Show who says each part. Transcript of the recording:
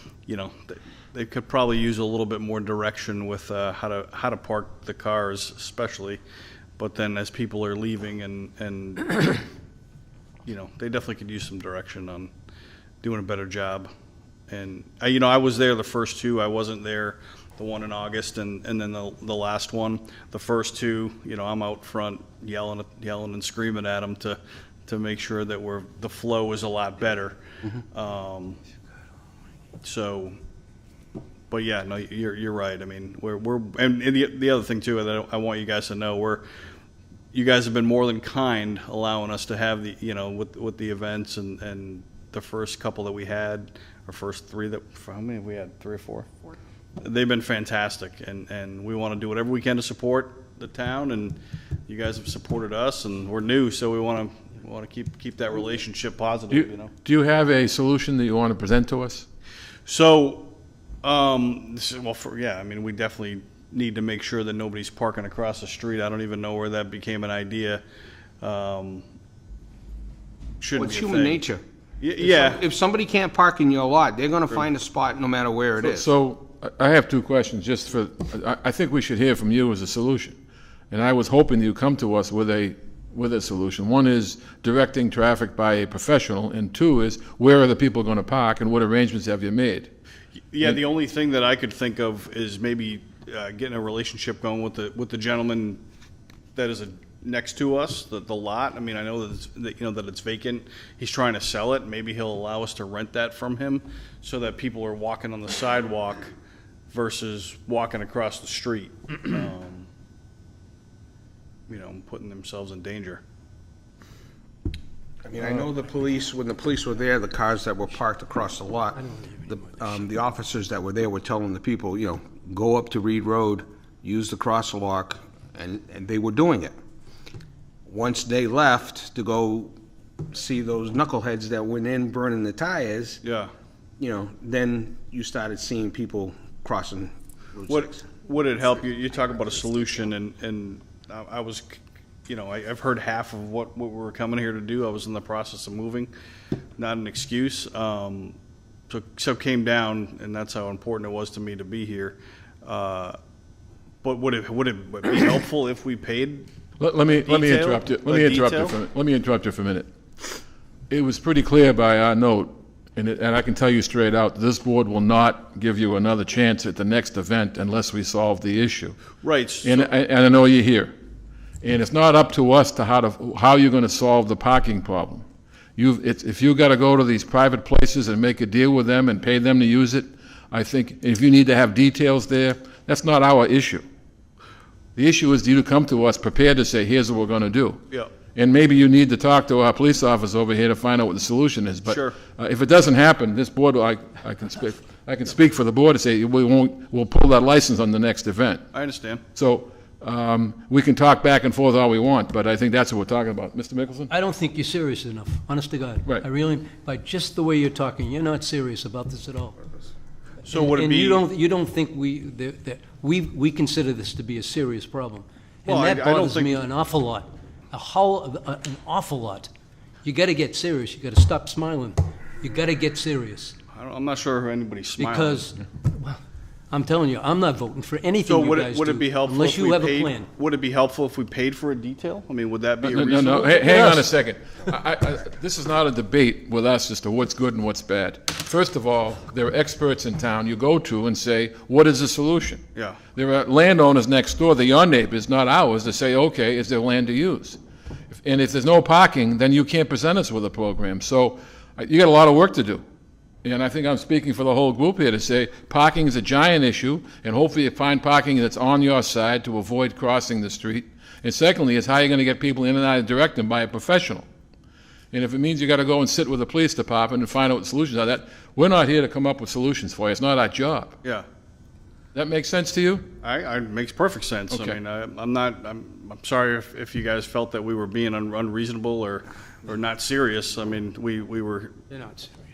Speaker 1: you know, they, they could probably use a little bit more direction with, uh, how to, how to park the cars especially. But then as people are leaving and, and, you know, they definitely could use some direction on doing a better job. And, I, you know, I was there the first two, I wasn't there, the one in August and, and then the, the last one. The first two, you know, I'm out front yelling, yelling and screaming at them to, to make sure that we're, the flow is a lot better. Um, so, but yeah, no, you're, you're right. I mean, we're, we're, and the, the other thing too, that I want you guys to know, we're, you guys have been more than kind allowing us to have the, you know, with, with the events and, and the first couple that we had, our first three that, how many have we had? Three or four? Four. They've been fantastic and, and we want to do whatever we can to support the town and you guys have supported us and we're new, so we want to, want to keep, keep that relationship positive, you know?
Speaker 2: Do do you have a solution that you want to present to us?
Speaker 1: So, um, this is- well, for, yeah, I mean, we definitely need to make sure that nobody's parking across the street. I don't even know where that became an idea. Um,
Speaker 3: Well,
Speaker 1: shouldn't
Speaker 3: It's
Speaker 1: be a
Speaker 3: human
Speaker 1: thing.
Speaker 3: nature.
Speaker 1: Y- yeah,
Speaker 3: If somebody can't park in your lot, they're gonna find a spot no matter where it is.
Speaker 2: So I- I have two questions, just for, I, I think we should hear from you as a solution. And I was hoping you'd come to us with a, with a solution. One is directing traffic by a professional, and two is where are the people going to park and what arrangements have you made?
Speaker 1: yeah. The only thing that I could think of is maybe uh, getting a relationship going with the with the gentleman that is a, next to us, the, the lot. I mean, I know that, it's, that you know that it's vacant. He's trying to sell it. Maybe he'll allow us to rent that from him, so that people are walking on the sidewalk versus walking across the street. um, you know, putting themselves in danger.
Speaker 3: I mean, I know the police, when the police were there, the cars that were parked across the lot, the, um, the officers that were there were telling the people, you know, go up to Reed Road, use the crosswalk, and, and they were doing it. Once they left to go see those knuckleheads that went in burning the tires,
Speaker 1: Yeah.
Speaker 3: you know, then you started seeing people crossing Route
Speaker 1: What,
Speaker 3: six.
Speaker 1: would it help you, you talk about a solution and, and I I was, you know, I, I've heard half of what, what we were coming here to do. I was in the process of moving, not an excuse. Um, so, so came down and that's how important it was to me to be here. Uh, but would it, would it be helpful if we paid?
Speaker 2: Let, let me, let me
Speaker 1: Detail?
Speaker 2: interrupt you,
Speaker 1: A
Speaker 2: let me interrupt you
Speaker 1: detail?
Speaker 2: for, a mi- let me interrupt you for a minute. It was pretty clear by our note, and, it- and I can tell you straight out, this board will not give you another chance at the next event unless we solve the issue.
Speaker 1: Right, so-
Speaker 2: And, I- and I know you're here. And it's not up to us to how to, how you're gonna solve the parking problem. You've, it's, if you gotta go to these private places and make a deal with them and pay them to use it, I think, if you need to have details there, that's not our issue. The issue is you to come to us prepared to say, here's what we're gonna do.
Speaker 1: Yeah.
Speaker 2: And maybe you need to talk to our police officer over here to find out what the solution is, but
Speaker 1: Sure.
Speaker 2: uh, if it doesn't happen, this board, I, I can speak, I can speak for the board to say, we won't, we'll pull that license on the next event.
Speaker 1: I understand.
Speaker 2: So um, we can talk back and forth all we want, but I think that's what we're talking about. Mr. Mickelson?
Speaker 4: I don't think you're serious enough, honest to God.
Speaker 2: Right.
Speaker 4: I really, by just the way you're talking, you're not serious about this at all.
Speaker 1: So would it
Speaker 4: And you
Speaker 1: be,
Speaker 4: don't, you don't think we, that, that- we, we consider this to be a serious problem.
Speaker 1: Well,
Speaker 4: And
Speaker 1: I-
Speaker 4: that
Speaker 1: I don't
Speaker 4: bothers
Speaker 1: think-
Speaker 4: me an awful lot, a whole, a- an awful lot. You gotta get serious, you gotta stop smiling, you gotta get serious,
Speaker 1: I don't- I'm not sure if anybody's smiling.
Speaker 4: because, well, I'm telling you, I'm not voting for
Speaker 1: So
Speaker 4: anything you
Speaker 1: would
Speaker 4: guys
Speaker 1: it,
Speaker 4: do.
Speaker 1: would it be helpful
Speaker 4: Unless
Speaker 1: if we
Speaker 4: you have a
Speaker 1: paid,
Speaker 4: plan. Uh,
Speaker 1: would it be helpful if we paid for a detail? I mean, would that be
Speaker 2: No, no,
Speaker 1: reasonable?
Speaker 2: no, ha- hang on a second. I- I- I- This is not a debate with us as to what's good and what's bad. First of all, there are experts in town you go to and say, what is the solution?
Speaker 1: Yeah.
Speaker 2: There are landowners next door, they're your neighbors, not ours, to say, okay, is there land to use? If- And if there's no parking, then you can't present us with a program. So uh, you got a lot of work to do. And I think I'm speaking for the whole group here to say, parking is a giant issue, and hopefully you find parking that's on your side to avoid crossing the street. And secondly, is how you're gonna get people in and out of direct them by a professional. And if it means you gotta go and sit with the police department and find out what solutions are, that, we're not here to come up with solutions for you, it's not our job.
Speaker 1: Yeah.
Speaker 2: That make sense to you?
Speaker 1: I, I makes perfect sense. I
Speaker 2: Okay.
Speaker 1: mean, I, I'm not, I'm, I'm sorry if, if you guys felt that we were being un- unreasonable or, or not serious. I mean, we, we were,
Speaker 4: They're not serious.